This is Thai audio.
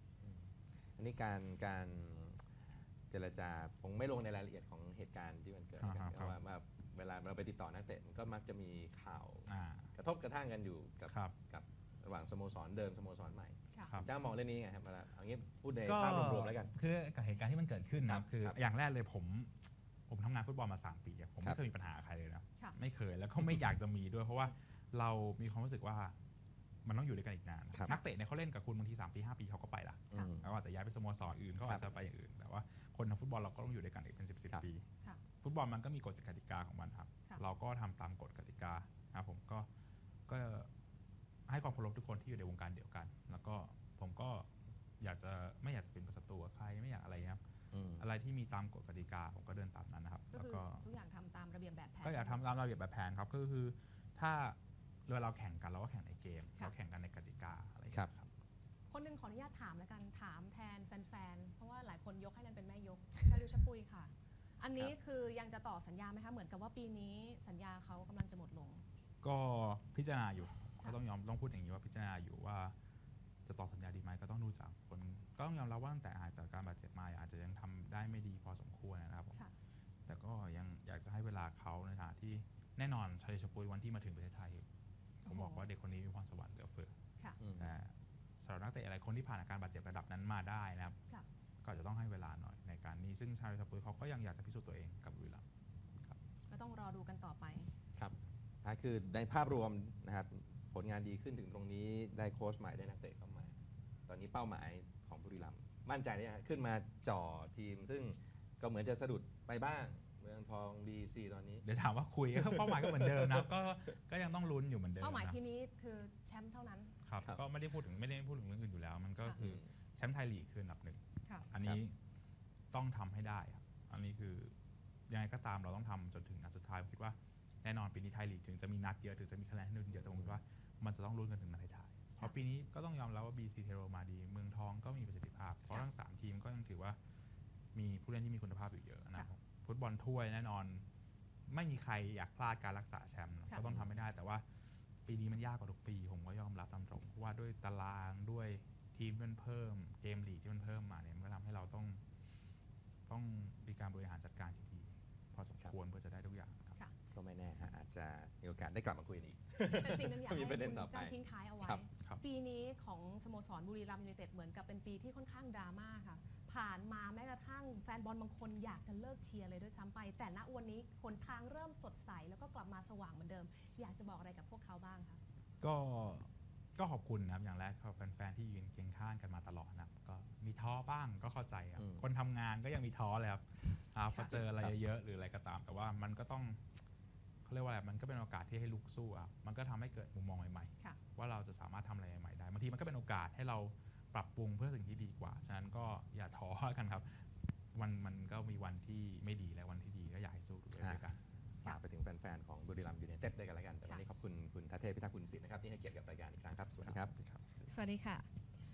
อืมอันนี้การการเจรจาผมไม่ลงในรายละเอียดของเหตุการณ์ที่มันเกิดขึ้นอ่าฮะแต่ว่าว่า เวลาเราไปติดต่อนักเตะมันก็มักจะมีข่าว อ่า กระทบกระทั่งกันอยู่กับครับกับระหว่างสโมสรเดิมสโมสรใหม่ค่ะ ครับ จ้ามองเรื่องนี้ไงครับเวลาเอางี้พูดในก็ภาพรวมๆแล้วกัน คือกับเหตุการณ์ที่มันเกิดขึ้นคนะรับคือครับอย่างแรกเลยผม ผมทำงานฟุตบอลมา3ปีอะผมครัไม่บ เคยมีปัญหากับใครเลยนะค่ะ ไม่เคยแล้วก็ไม่อยากจะมีด้วย เพราะว่าเรามีความรู้สึกว่ามันต้องอยู่ด้วยกันอีกนานครับ นักเตะเนี่ยเขาเล่นกับคุณบางที3ปี5ปีเขาก็ไปละ อืมแล้วอาจจะย้ายไปสโมสรอื่นเขาอาจจะไปอย่างอื่นแต่ว่าคนทำฟุตบอลเราก็ต้องอยู่ด้วยกันอีกเป็นสิบสิบครับ ปี ค่ะ ฟุตบอลมันก็มีกฎกติกาของมันครับค่ะเราก็ทำตามกฎกติกานะครับผมก็ก็ให้ความเคารพทุกคนที่อยู่ในวงการเดียวกัน แล้วก็ผมก็อยากจะไม่อยากจะเป็นศัตรูกับใครไม่อยากอะไรครับอืมอะไรที่มีตามกฎกติกาผมก็เดินตามนั้นนะครับก็แล้วคือก็ทุกอย่างทำตามระเบียบแบบแผนก็อยากทำตามระเบียบแบบแผนครับก็คือ ถ้าเวลาเราแข่งกันเราก็แข่งในเกมค่ะเราแข่งกันในกติกาอะไรอย่างครัเงี้บยครับ คนหนึ่งขออนุญาตถามแล้วกันถามแทนแฟนๆเพราะว่าหลายคนยกให้นันเป็นแม่ยกชาลิวชะปุยค่ะ อันนี้คือยังจะต่อสัญญาไหมคะ เหมือนกับว่าปีนี้สัญญาเขากำลังจะหมดลง ก็พิจารณาอยู่ค่ะก็ต้องยอมต้องพูดอย่างนี้ว่าพิจารณาอยู่ว่า จะต่อสัญญาดีไหมก็ต้องดูจากคนก็ต้องยอมรับว่าตั้งแต่อาจจะการบาดเจ็บมาอาจจะยังทำได้ไม่ดีพอสมควรนะครับผม ค่ะ แต่ก็ยังอยากจะให้เวลาเขาในฐานะที่แน่นอนชัยชปุยวันที่มาถึงประเทศไทย ผมบอกว่าเด็กคนนี้มีพรสวรรค์เหลือเฟือค่ะ อืม แต่สำหรับนักเตะหลายคนที่ผ่านอาการบาดเจ็บระดับนั้นมาได้นะครับ ค่ะ ก็อาจจะต้องให้เวลาหน่อยในการนี้ ซึ่งชาลิสปุยเขาก็ยังอยากจะพิสูจน์ตัวเองกับบุรีรัมย์ครับก็ต้องรอดูกันต่อไปครับท้ายคือในภาพรวมนะครับผลงานดีขึ้นถึงตรงนี้ได้โค้ชใหม่ได้นักเตะเข้ามา ตอนนี้เป้าหมายของบุรีรัมย์มั่นใจเนี่ยขึ้นมาจ่อทีม ซึ่งก็เหมือนจะสะดุดไปบ้างเมืองทองบีซีตอนนี้ เดี๋ยวถามว่าคุยเป้าหมายก็เหมือนเดิมนะครับก็ก็ยังต้องลุ้นอยู่เหมือนเดิมเป้าหมายนะทีนี้คือแชมป์เท่านั้นครับครับก็ไม่ได้พูดถึงไม่ได้พูดถึงเรื่องอื่นอยู่แล้ว มันก็ค่ะคือแชมป์ไทยลีกคืออันดับหนึ่ง ค่ะอันนี้ต้องทำให้ได้ครับ อันนี้คือยังไงก็ตามเราต้องทำจนถึงนัดสุดท้ายผมคิดว่าแน่นอนปีนี้ไทยลีกถึงจะมีนัดเยอะถึงจะมีคะแนนให้ลุ้นเยอะแต่ผมคิดว่ามันจะต้องลุ้นกันถึงนัดท้ายๆเพราะปีนี้ก็ต้องยอมรับว่า BC เทโรมาดี เมืองทองก็มีประสิทธิภาพ เพราะทั้งสามทีมก็ยังถือว่า มีผู้เล่นที่มีคุณภาพอยู่เยอะนะครับฟุตบอลถ้วยแน่นอน ไม่มีใครอยากพลาดการรักษาแชมป์ค่ะก็ต้องทำให้ได้ แต่ว่าปีนี้มันยากกว่าทุกปี ผมก็ยอมรับตามตรงเพราะว่าด้วยตารางด้วย ทีมที่มันเพิ่มเกมลีกที่มันเพิ่มมาเนี่ยมันก็ทำให้เราต้อง ต้องมีการบริหารจัดการที่ดีพอสมควรเพื่อจะได้ทุกอย่างครับ ค่ะ ก็ไม่แน่ฮะอาจจะมีโอกาสได้กลับมาคุยกันอีก แต่สิ่งหนึงอยากให้มีคุประเด็นณต่อไปจ้ำทิ้งท้ายเอาไว้ ครับครับ ปีนี้ของสโมสรบุรีรัมย์ยูไนเต็ดเหมือนกับเป็นปีที่ค่อนข้างดราม่าค่ะ ผ่านมาแม้กระทั่งแฟนบอลบางคนอยากจะเลิกเชียร์เลยด้วยซ้ำไป แต่ณวันนี้หนทางเริ่มสดใสแล้วก็กลับมาสว่างเหมือนเดิม อยากจะบอกอะไรกับพวกเขาบ้างคะ ก็ ก็ขอบคุณนะครับอย่างแรกก็แฟนๆที่ยืนเคียงข้างกันมาตลอดนะครับก็มีท้อบ้างก็เข้าใจครับ อืม คนทำงานก็ยังมีท้อเลยครับครับพอเจออะไรครับเยอะๆหรืออะไรก็ตาม แต่ว่ามันก็ต้องเขาเรียกว่าอะไรมันก็เป็นโอกาสที่ให้ลุกสู้ครับมันก็ทำให้เกิดมุมมองใหม่ค่ะ ๆว่าเราจะสามารถทำอะไรใหม่ๆได้บางทีมันก็เป็นโอกาสให้เราปรับปรุงเพื่อสิ่งที่ดีกว่าฉะนั้นก็อย่าท้อกันครับ วันมันก็มีวันที่ไม่ดีและวันที่ดีก็อยากให้สู้ด้วยกัน ฝากไปถึงแฟนๆ ของบุรีรัมย์ยูไนเต็ดด้วยกันแล้วกัน แต่วันนี้ขอบคุณคุณทัศเทพพิทักษ์คุณ วัสดีค่ะ